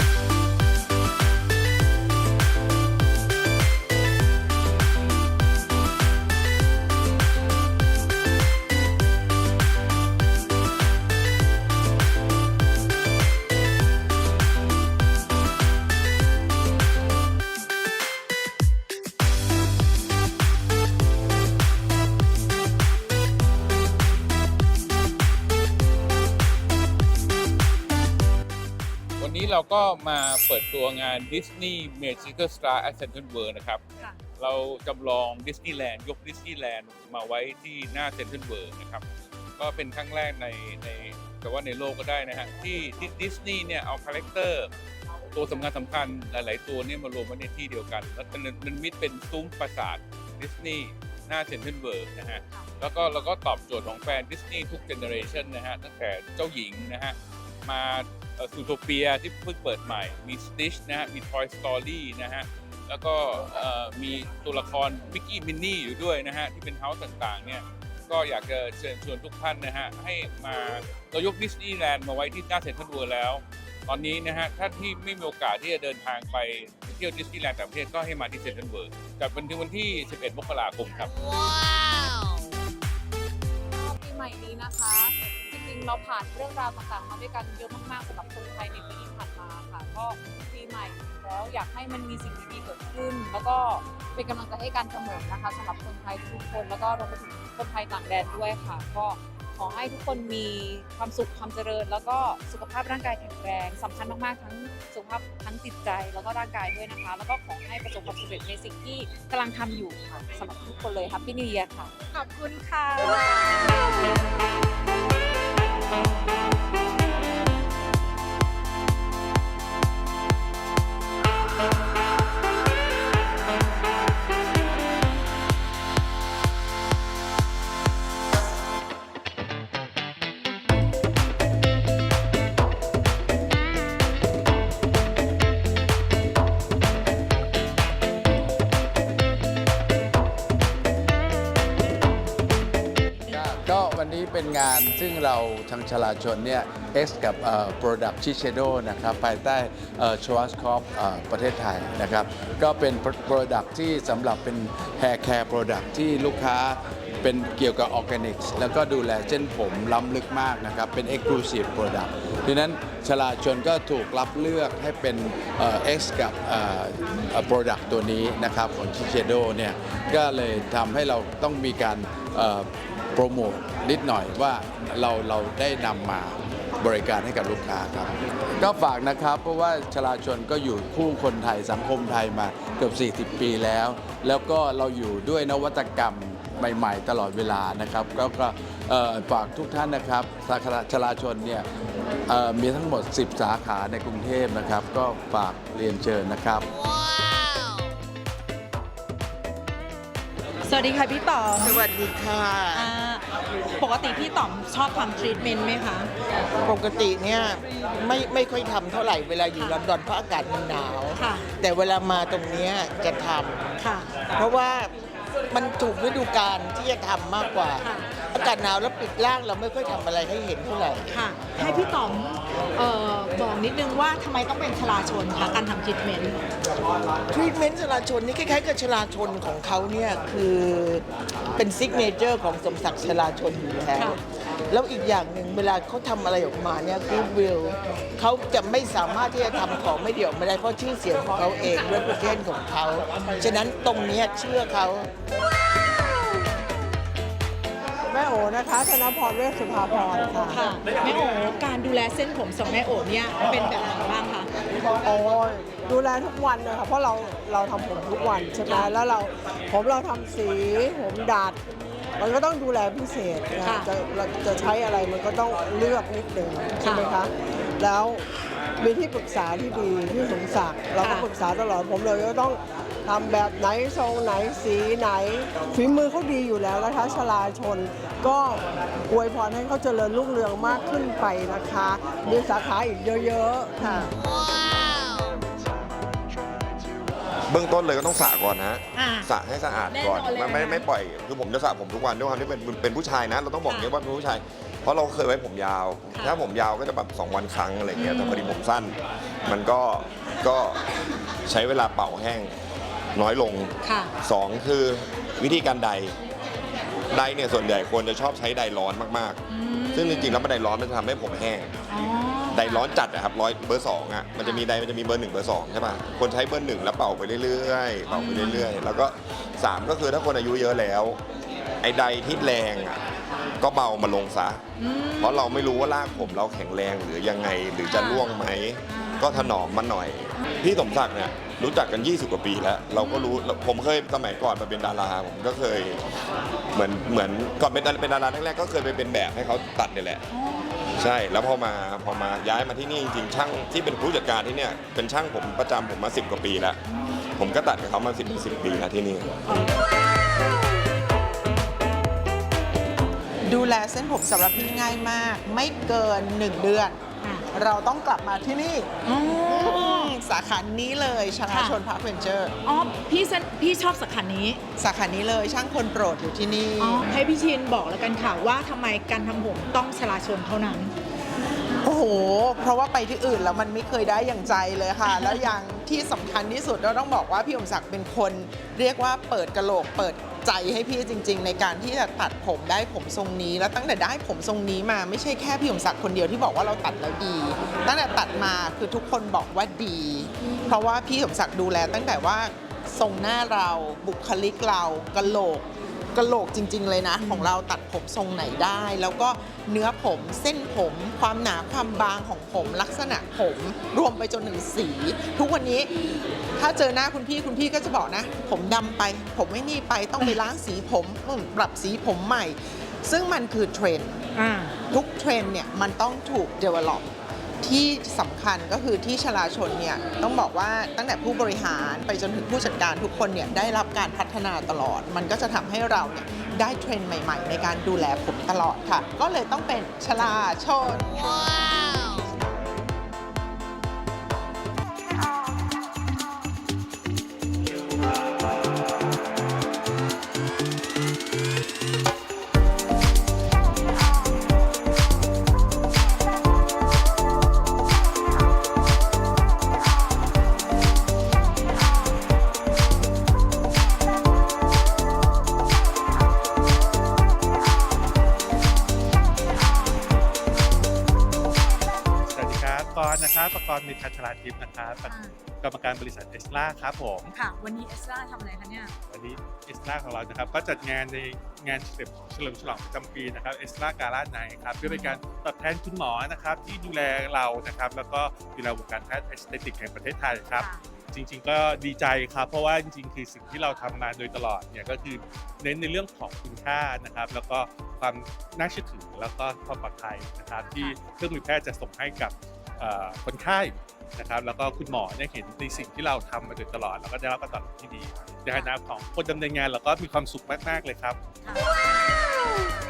เราก็มาเปิดตัวงาน Disney Magical Star at Central World นะครับ ค่ะ เราจำลองดิสนีย์แลนด์ยกดิสนีย์แลนด์มาไว้ที่หน้าเซ็นทรัลเวิร์นะครับ ก็เป็นครั้งแรกในในแต่ว่าในโลกก็ได้นะฮะที่ที่ดิสนีย์เนี่ยเอาคาแรคเตอร์ตัวสำคัญสำคัญหลาย ๆ ตัวเนี่ยมารวมไว้ในที่เดียวกัน แล้วมันมันมิดเป็นซุ้มปราสาทดิสนีย์หน้าเซ็นทรัลเวิร์นะฮะ แล้วก็เราก็ตอบโจทย์ของแฟนดิสนีย์ทุกเจเนอเรชันนะฮะตั้งแต่เจ้าหญิงนะฮะมา ซูโทเปียที่เพิ่งเปิดใหม่ มี Stitch นะฮะ มี Toy Story นะฮะ แล้วก็มีตัวละครมิกกี้มินนี่อยู่ด้วยนะฮะ ที่เป็นเฮาส์ต่างๆ เนี่ย ก็อยากจะเชิญชวนทุกท่านนะฮะ ให้มาเรายกดิสนีย์แลนด์มาไว้ที่หน้าเซ็นทรัลเวิลด์แล้ว ตอนนี้นะฮะท่าที่ไม่มีโอกาสที่จะเดินทางไปเที่ยวดิสนีย์แลนด์ต่างประเทศก็ให้มาที่เซ็นทรัลเวิลด์จัดวันถึงวันที่ 11 มกราคมครับ ว้าวปีใหม่นี้นะคะ ริงๆ เราผ่านเรื่องราวต่างๆ มาด้วยกันเยอะมากๆสำหรับคนไทยในปีที่ผ่านมาค่ะ ก็ปีใหม่แล้วอยากให้มันมีสิ่งดีๆเกิดขึ้น แล้วก็เป็นกำลังใจให้กันเสมอนะคะสำหรับคนไทยทุกคนแล้วก็รวมไปถึงคนไทยต่างแดนด้วยค่ะ ก็ขอให้ทุกคนมีความสุขความเจริญ แล้วก็สุขภาพร่างกายแข็งแรงสำคัญมากๆทั้งสุขภาพทั้งจิตใจแล้วก็ร่างกายด้วยนะคะ แล้วก็ขอให้ประสบความสำเร็จในสิ่งที่กำลังทำอยู่ค่ะสำหรับทุกคนเลยครับพี่นิยค่ะ ขอบคุณค่ะ งาน ซึ่งเราทางชลาชนเนี่ย X กับเอ่อ Product c h i s h a d o นะครับภายใต้ชวัสคอปประเทศไทยนะครับ ก็เป็น Product ที่สำหรับเป็น Hair Care Product ที่ลูกค้าเป็นเกี่ยวกับออร์แกนิกส์แล้วก็ดูแลเส้นผมล้ำลึกมากนะครับ เป็น Exclusive Product ดังนั้นชลาชนก็ถูกรับเลือกให้เป็นเอ่อ X กับเอ่อเอ่อ Product ตัวนี้นะครับของ c h i s h a d o เนี่ยก็เลยทำให้เราต้องมีการ โปรโมทนิดหน่อยว่าเราเราได้นำมาบริการให้กับลูกค้าครับ ก็ฝากนะครับ เพราะว่าชลาชนก็อยู่คู่คนไทยสังคมไทยมาเกือบ 40 ปีแล้ว แล้วก็เราอยู่ด้วยนวัตกรรมใหม่ ๆ ตลอดเวลานะครับก็ก็เอ่อฝากทุกท่านนะครับสาขาชลาชนเนี่ยเอ่อมีทั้งหมด 10 สาขาในกรุงเทพนะครับ ก็ฝากเรียนเชิญนะครับ สวัสดีค่ะพี่ต๋อมสวัสดีค่ะอ่า ปกติพี่ต๋อมชอบทำทรีทเมนต์ไหมคะ ปกติเนี่ยไม่ไม่ค่อยทำเท่าไหร่เวลาอยู่ลอนดอนเพราะอากาศมันหนาว ค่ะ แต่เวลามาตรงเนี้ยจะทค่ะำเพราะว่ามันถูกฤดูกาลที่จะทำมากกว่า ค่ะ อากาศหนาวแล้วปิดร่างเราไม่ค่อยทำอะไรให้เห็นเท่าไหร่ ค่ะ ให้พี่ต๋อมเอ่อบอกนิดนึงว่าทำไมต้องเป็นชลาชนคะการทำทรีทเมนต์ ทรีทเมนต์ชลาชนนี่คล้ายๆกับชลาชนของเขาเนี่ยคือเป็นซิกเนเจอร์ของสมศักดิ์ชลาชนอยู่แล้วแล้วอีกอย่างหนึ่งเวลาเขาทำอะไรออกมาเนี่ยกูวิลเขาจะไม่สามารถที่จะทำของไม่ดีออกมาได้เพราะชื่อเสียงของเขาเองด้วยประเทศของเขา ฉะนั้นตรงเนี้ยเชื่อเขา แม่โอนะคะธนพรเวชสุภาพรค่ะค่ะแม่โอการดูแลเส้นผมของแม่โอเนี่ยเป็นแบบไหนบ้างคะโอ้ยดูแลทุกวันเลยค่ะเพราะเราเราทำผมทุกวันใช่ไหมแล้วเราผมเราทำสีผมดัดมันก็ต้องดูแลพิเศษนะค่ะจะเราจะใช้อะไรมันก็ต้องเลือกนิดหนึ่งใช่ไหมคะแล้วมีที่ปรึกษาที่ดีที่สมศักดิ์เราก็ปรึกษาตลอดผมเลยก็ต้อง ทำแบบไหนทรงไหนสีไหนฝีมือเขาดีอยู่แล้วนะคะชลาชน ก็อวยพรให้เขาเจริญรุ่งเรืองมากขึ้นไปนะคะมีสาขาอีกเยอะๆค่ะ เบื้องต้นเลยก็ต้องสระก่อนนะอ่าสระให้สะอาดก่อนแน่นอนเลยมันไม่นะคะไม่ปล่อยคือผมจะสระผมทุกวันด้วยความที่เป็นเป็นผู้ชายนะ เราต้องบอกอย่างนี้ว่าเป็นผู้ชาย เพราะเราเคยไว้ผมยาว ถ้าผมยาวก็จะแบบสองวันครั้งอะไรเงี้ยแต่พอดีผมสั้น มันก็ก็ใช้เวลาเป่าแห้ง น้อยลง ค่ะสองคือวิธีการใดใดเนี่ยส่วนใหญ่ควรจะชอบใช้ใดร้อนมากๆซึ่งจริงๆแล้วมันใดร้อนมันจะทำให้ผมแห้ง อ๋อไดร้อนจัดอะครับร้อยเบอร์สองอะมันจะมีไดมันจะมีเบอร์หนึ่งเบอร์สองใช่ป่ะคนใช้เบอร์หนึ่งแล้วเป่าไปเรื่อยๆเป่าไปเรื่อยๆ แล้วก็สามก็คือถ้าคนอายุเยอะแล้ว ไอ้ไดที่แรงอะก็เบามาลงซะเพราะเราไม่รู้ว่ารากผมเราแข็งแรงหรือยังไงหรือจะร่วงไหม ก็ถนอมมันหน่อย พี่สมศักดิ์เนี่ย รู้จักกัน 20 กว่าปีแล้ว เราก็รู้ผมเคยสมัยก่อนมาเป็นดาราผมก็เคยเหมือนเหมือนก่อนเป็นเป็นดาราแรกๆก็เคยไปเป็นแบบให้เขาตัดนี่แหละ ใช่แล้วพอมาพอมาย้ายมาที่นี่จริงๆช่างที่เป็นผู้จัดการที่เนี่ยเป็นช่างผมประจำผมมา 10 กว่าปีแล้ว ผมก็ตัดกับเขามา 10เป็น10 ปีแล้วที่นี่ ดูแลเส้นผมสำหรับพี่ง่ายมาก ไม่เกิน 1 เดือนค่ะ เราต้องกลับมาที่นี่อ๋อมสาขานี้เลยชนาค่ะชนพาร์คเวนเจอร์อ๋อพี่สนพี่ชอบสาขานี้ สาขานี้เลยช่างคนโปรดอยู่ที่นี่อ๋อให้พี่ชินบอกแล้วกันค่ะว่าทำไมการทำผมต้องชลาชนเท่านั้น โอ้โห เพราะว่าไปที่อื่นแล้วมันไม่เคยได้อย่างใจเลยค่ะ แล้วอย่างที่สำคัญที่สุดเราต้องบอกว่าพี่อมศักดิ์เป็นคน เรียกว่าเปิดกระโหลกเปิด ใจให้พี่จริง ๆ ในการที่จะตัดผมได้ผมทรงนี้ แล้วตั้งแต่ได้ผมทรงนี้มาไม่ใช่แค่พี่อมศักดิ์คนเดียวที่บอกว่าเราตัดแล้วดี ตั้งแต่ตัดมาคือทุกคนบอกว่าดี เพราะว่าพี่สมศักดิ์ดูแล ตั้งแต่ว่าทรงหน้าเราบุคลิกเรากระโหลกกระโหลกจริง ๆ เลยนะ ของเราตัดผมทรงไหนได้ แล้วก็เนื้อผมเส้นผม ความหนาความบางของผมลักษณะผมรวมไปจนถึงสี ทุกวันนี้ ถ้าเจอหน้าคุณพี่คุณพี่ก็จะบอกนะ ผมดำไป ผมไม่นี่ไปต้องไปล้างสีผมอืมปรับสีผมใหม่ ซึ่งมันคือเทรนด์อ่าทุกเทรนด์เนี่ยมันต้องถูก develop ที่สำคัญก็คือที่ชลาชนเนี่ยต้องบอกว่าตั้งแต่ผู้บริหารไปจนถึงผู้จัดการทุกคนเนี่ยได้รับการพัฒนาตลอด มันก็จะทำให้เราเนี่ยได้เทรนด์ใหม่ ๆ ในการดูแลผมตลอดค่ะ ก็เลยต้องเป็นชลาชนส ทิพย์นะครับกรรมการบริษัทเอสลาครับผม ค่ะ วันนี้เอสราทำอะไรคะเนี่ย วันนี้เอสลาของเรานะครับก็จัดงานในงานเฉลิมฉลองประจำปีนะครับเอสลากาล่าไนครับเพื่อเป็นการตอบแทนคุณหมอนะครับที่ดูแลเรานะครับแล้วก็ดูแลวงการแพทย์เอสเตติกแห่งประเทศไทยครับ จริงๆก็ดีใจครับเพราะว่าจริงๆ คือสิ่งที่เราทำมาโดยตลอดเนี่ยก็คือเน้นในเรื่องของคุณค่านะครับแล้วก็ความน่าเชื่อถือแล้วก็ความปลอดภัยนะครับที่เครื่องมือแพทย์จะส่งให้กับเอ่อคนไข้ นะครับแล้วก็คุณหมอเนี่ยเห็นในสิ่งที่เราทำมาโดยตลอด แล้วก็ได้รับการตอบรับที่ดีในฐานะของคนดำเนินงานเราก็มีความสุขมากๆเลยครับ